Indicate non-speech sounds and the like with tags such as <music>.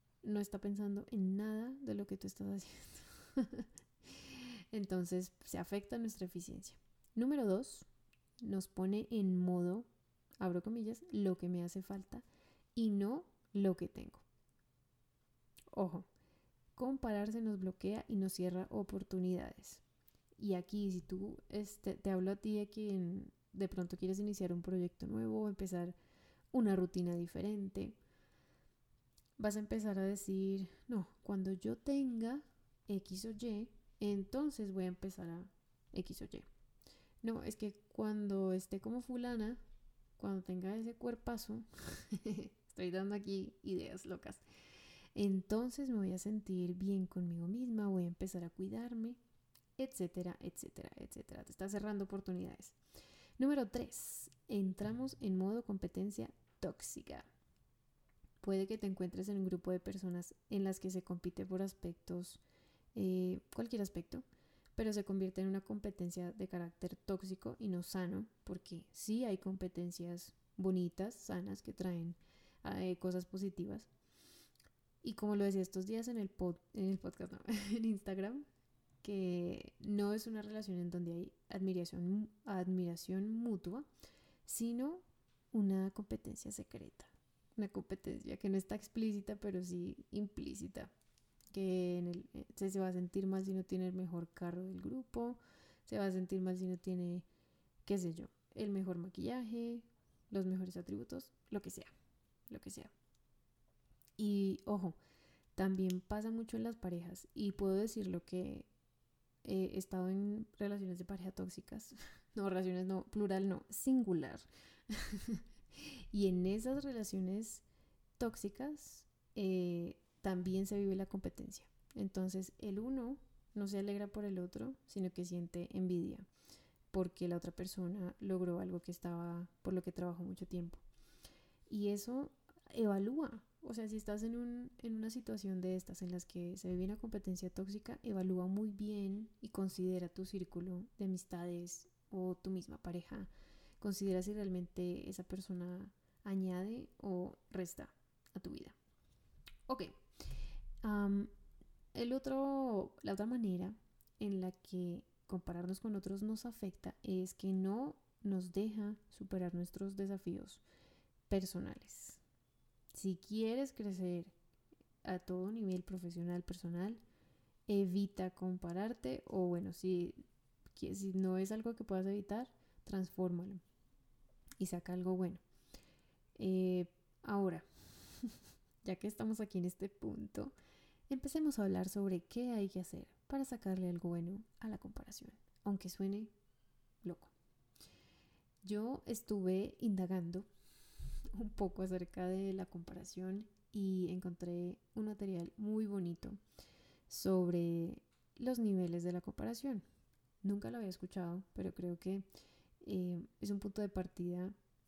no está pensando en nada de lo que tú estás haciendo. <laughs> Entonces se afecta nuestra eficiencia. Número dos, nos pone en modo, abro comillas, lo que me hace falta y no lo que tengo. Ojo, compararse nos bloquea y nos cierra oportunidades. Y aquí, si tú este, te hablo a ti de que de pronto quieres iniciar un proyecto nuevo, empezar una rutina diferente, vas a empezar a decir, no, cuando yo tenga X o Y, entonces voy a empezar a X o Y. No, es que cuando esté como fulana, cuando tenga ese cuerpazo, <laughs> estoy dando aquí ideas locas, entonces me voy a sentir bien conmigo misma, voy a empezar a cuidarme, etcétera, etcétera, etcétera. Te está cerrando oportunidades. Número 3. Entramos en modo competencia tóxica. Puede que te encuentres en un grupo de personas en las que se compite por aspectos, eh, cualquier aspecto, pero se convierte en una competencia de carácter tóxico y no sano, porque sí hay competencias bonitas, sanas, que traen eh, cosas positivas. Y como lo decía estos días en el, en el podcast, no, <laughs> en Instagram, que no es una relación en donde hay admiración, admiración mutua, sino una competencia secreta una competencia que no está explícita, pero sí implícita. Que eh, se, va a sentir mal si no tiene el mejor carro del grupo, se va a sentir mal si no tiene, qué sé yo, el mejor maquillaje, los mejores atributos, lo que sea, lo que sea. Y ojo, también pasa mucho en las parejas y puedo decir lo que he estado en relaciones de pareja tóxicas, <laughs> no, relaciones no, plural no, singular. <laughs> Y en esas relaciones tóxicas eh, también se vive la competencia. Entonces el uno no se alegra por el otro, sino que siente envidia porque la otra persona logró algo que estaba, por lo que trabajó mucho tiempo. Y eso evalúa, o sea, si estás en, un, en una situación de estas en las que se vive una competencia tóxica, evalúa muy bien y considera tu círculo de amistades o tu misma pareja Considera si realmente esa persona añade o resta a tu vida. Ok. el otro, la otra manera en la que compararnos con otros nos afecta es que no nos deja superar nuestros desafíos personales. Si quieres crecer a todo nivel profesional, personal, evita compararte o bueno, si, si no es algo que puedas evitar, transfórmalo y saca algo bueno. Eh, ahora, <laughs> ya que estamos aquí en este punto, empecemos a hablar sobre qué hay que hacer para sacarle algo bueno a la comparación, aunque suene loco. Yo estuve indagando un poco acerca de la comparación y encontré un material muy bonito sobre los niveles de la comparación. Nunca lo había escuchado, pero creo que eh, es un punto de partida